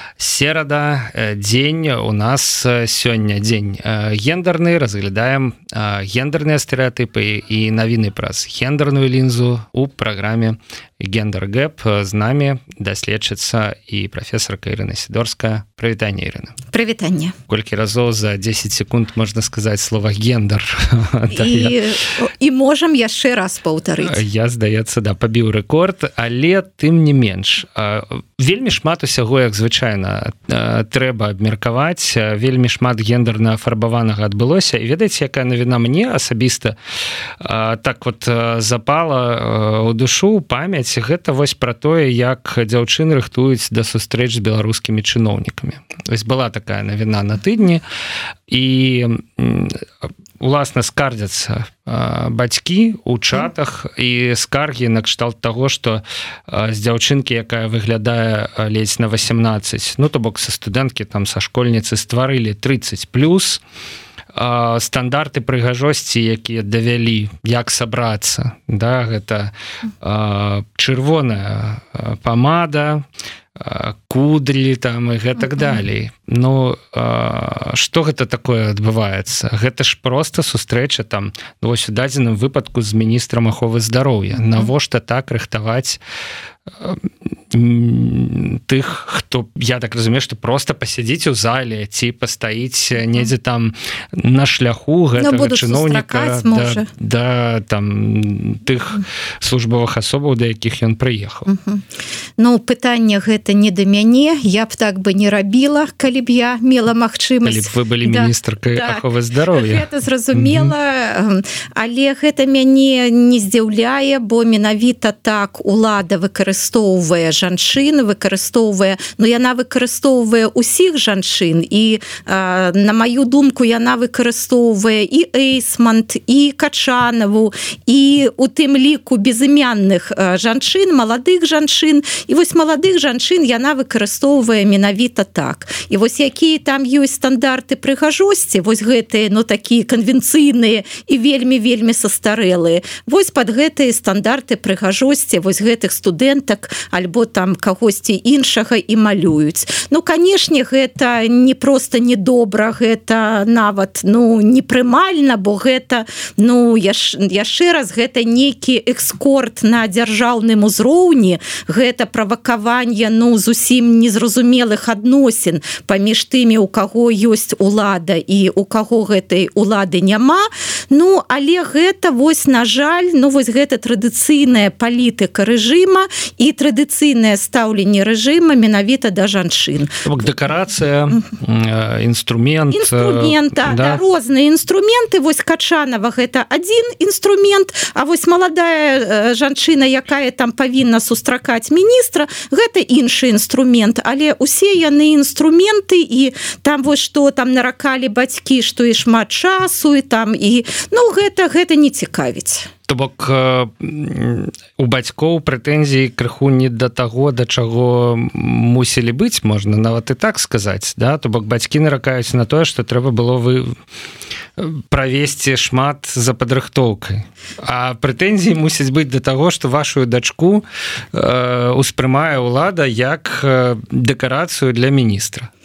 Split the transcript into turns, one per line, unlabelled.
серада дзень у нас сёння дзень гендерны разглядаем гендерныя стэеатыпы і навіны праз гендерную лінзу у праграме гендер гэп з намі даследчыцца і прафесарка Ірына сидорская. Прывітанне Ірына
прывітанне
колькі разоў за 10 секунд можна сказаць слова гендер
і, і можам яшчэ раз паўтарыць
я здаецца да пабіў рэкорд але тым не менш вельмі шмат усяго як звычайна трэба абмеркаваць. Вельмі шмат гендерна афарбаванага адбылося. І ведаеце якая навіна мне асабіста так вот запала у душу памяць. Гэта вось про тое як дзяўчыны рыхтуюць да сустрэч з беларускімі чыноўнікамі. Ось была такая навіна на тыдні. І уласна скардзяцца бацькі у чатах і скаргі накшталт того что з дзяўчынкі якая выглядае ледзь на 18 ну то бок са студэнткі там са школьніцы стварылі 30 плюс стандарты прыгажосці якія давялі як сабрацца да гэта чырвоная памада кудрі там і гэтак далей. Ну что гэта такое адбываецца? Гэта ж просто сустрэча там ну, вось у дадзеным выпадку з міністрам аховы здароўя навошта так рыхтаваць тых хто я так разумею что просто пасядзіць у зале ці пастаіць недзе там на шляху
гэтага чыноўніка
да, да там тых службовых асобаў да якіх ён прыехаў.
Ну пытанне гэта не да мяне я б так бы не рабіла калі б я мела магчымасць.
Вы былі да, міністркай да, аховы здароўя
это зразумела але гэта мяне не здзіўляе бо менавіта так улада выкарыстоўвае жанчын выкарыстоўвае но яна выкарыстоўвае усіх жанчын. І а, на маю думку яна выкарыстоўвае і эйсмант і качанаву і у тым ліку безымянных жанчын маладых жанчын. І вось маладых жанчын яна выкарыстоўвае менавіта так. І вось якія там ёсць стандарты прыгажосці вось гэтыя ну такія канвенцыйныя і вельмі вельмі састарэлыя. Вось под гэтыя стандарты прыгажосці вось гэтых студэнтак альбо там кагосьці іншага і малююць. Ну канешне гэта не просто недобра гэта нават ну непрымальна бо гэта ну яшчэ раз гэта нейкі экскорт на дзяржаўным узроўні гэта правакаванне ну зусім незразумелых адносін паміж тымі у каго ёсць улада і у каго гэтай улады няма ну але гэта вось на жаль ну вось гэта традыцыйная палітыка рэжыма і традыцыйнае стаўленне рэжыма менавіта да жанчын.
Дэкарацыя інструмент
інструмента да? да, розныя інструменты. Вось качанова гэта один інструмент А вось маладая жанчына якая там павінна сустракаць міністра гэта іншы інструмент. Але усе яны інструменты і там вось что там наракалі бацькі што і шмат часу і там і ну гэта гэта не цікавіць.
То бок у бацькоў прэтэнзій крыху не да таго да чаго мусілі быць можна нават і так сказаць да? То бок бацькі наракаюць на тое што трэба было вы правесці шмат за падрыхтоўкай. А прэтэнзіі мусіць быць да таго што вашу дачку э, успрымае ўлада як дэкарацыю для міністра